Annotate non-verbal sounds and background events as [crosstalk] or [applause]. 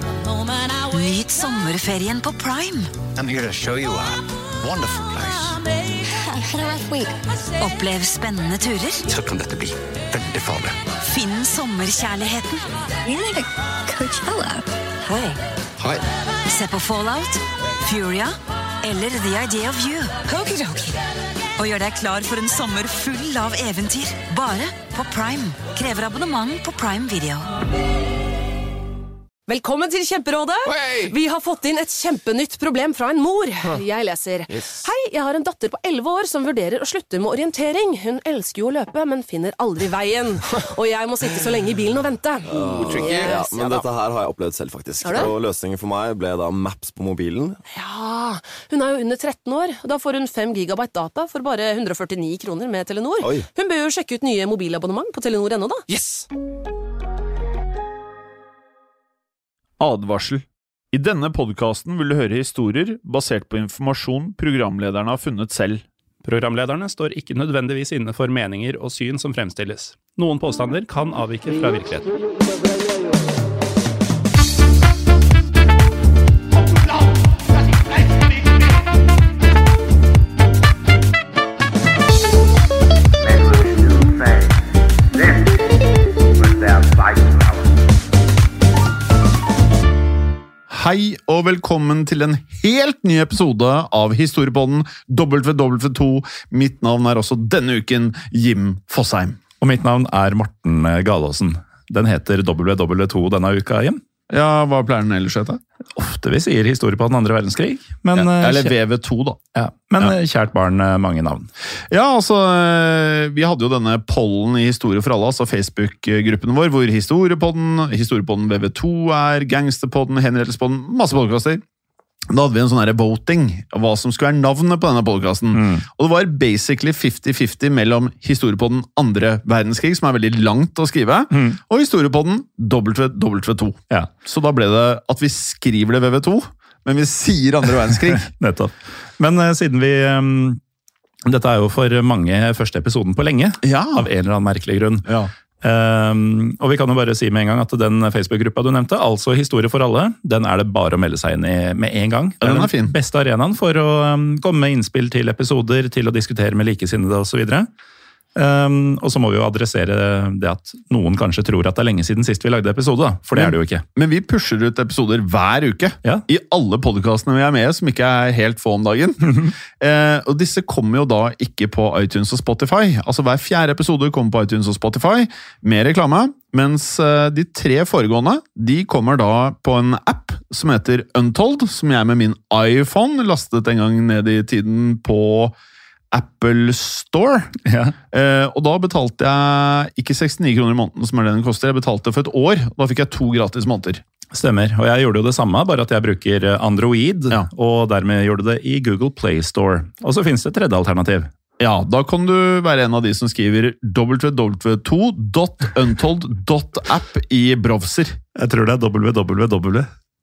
Nyt sommerferien på Prime. I'm here to show you a wonderful place. Had a rough week. Opplev spennende turer. Så kan dette bli veldig farlig. Finn sommerkjærligheten. You're like a Coachella. Hi. Hi. Se på Fallout, Furia eller The Idea of You. Og gjør deg klar for en sommer full av eventyr. Bare på Prime. Krever abonnement på Prime Video. Velkommen til Kjemperådet! Hey! Vi har fått inn et kjempenytt problem fra en mor. Jeg leser. Hei, jeg har en datter på 11 år som vurderer å slutte med orientering. Hun elsker jo å løpe, men finner aldri veien. [laughs] Og jeg må sitte så lenge i bilen og vente. tricky. Ja, men ja dette her har jeg opplevd selv, faktisk. Og løsningen for meg ble da Maps på mobilen. Ja, hun er jo under 13 år. og Da får hun 5 gigabyte data for bare 149 kroner med Telenor. Oi. Hun bør jo sjekke ut nye mobilabonnement på telenor.no, da. Yes! Advarsel. I denne podkasten vil du høre historier basert på informasjon programlederne har funnet selv. Programlederne står ikke nødvendigvis inne for meninger og syn som fremstilles. Noen påstander kan avvike fra virkeligheten. Hei og velkommen til en helt ny episode av Historiepodden WW2. Mitt navn er også denne uken Jim Fosheim. Og mitt navn er Morten Galaasen. Den heter WW2 denne uka, Jim. Ja, Hva pleier den ellers å hete? Ofte vi sier historie på den andre verdenskrig, men, ja, Eller VV2, da. ja, men ja. kjært barn, eh, mange navn. Ja, altså, eh, Vi hadde jo denne pollen i Historie for alle, altså Facebook-gruppen vår, hvor Historiepodden, Historiepodden VV2 er, Gangsterpodden, Henrettelsespodden, masse podkaster. Da hadde vi en sånn her voting hva som skulle være navnet på denne podkasten. Og det var basically 50-50 mellom Historiepodden andre verdenskrig, som er veldig langt å skrive, og Historiepodden WW2. Ja, Så da ble det at vi skriver det WW2, men vi sier andre verdenskrig. [laughs] nettopp. Men uh, siden vi um, Dette er jo for mange første episoden på lenge, Ja. av en eller annen merkelig grunn. ja. Um, og vi kan jo bare si med en gang at den Facebook-gruppa du nevnte, altså Historie for alle, den er det bare å melde seg inn i med en gang. Det Ja, den er den fin. beste arenaen for å um, komme med innspill til episoder, til å diskutere med likesinnede osv. Um, og så må vi jo adressere det at noen kanskje tror at det er lenge siden sist vi lagde episode, da. For det er det jo ikke. Men vi pusher ut episoder hver uke. Ja. I alle podkastene vi er med i, som ikke er helt få om dagen. uh, [laughs] og disse kommer jo da ikke på iTunes og Spotify. Altså Hver fjerde episode kommer på iTunes og Spotify, med reklame. Mens eh, de tre foregående de kommer da på en app som heter Untold, som jeg med min iPhone lastet en gang ned i tiden på Apple Store. Ja. Eh, og da betalte jeg ikke 69 kroner i måneden, som er det den koster. Jeg betalte for et år. og Da fikk jeg to gratis måneder. Stemmer. Og jeg gjorde jo det samme, bare at jeg bruker Android, Ja. og dermed gjorde det i Google Play Store. Og så finnes det et tredje alternativ. Ja, da kan du være en av de som skriver www.untold.app i browser. Jeg tror det er www.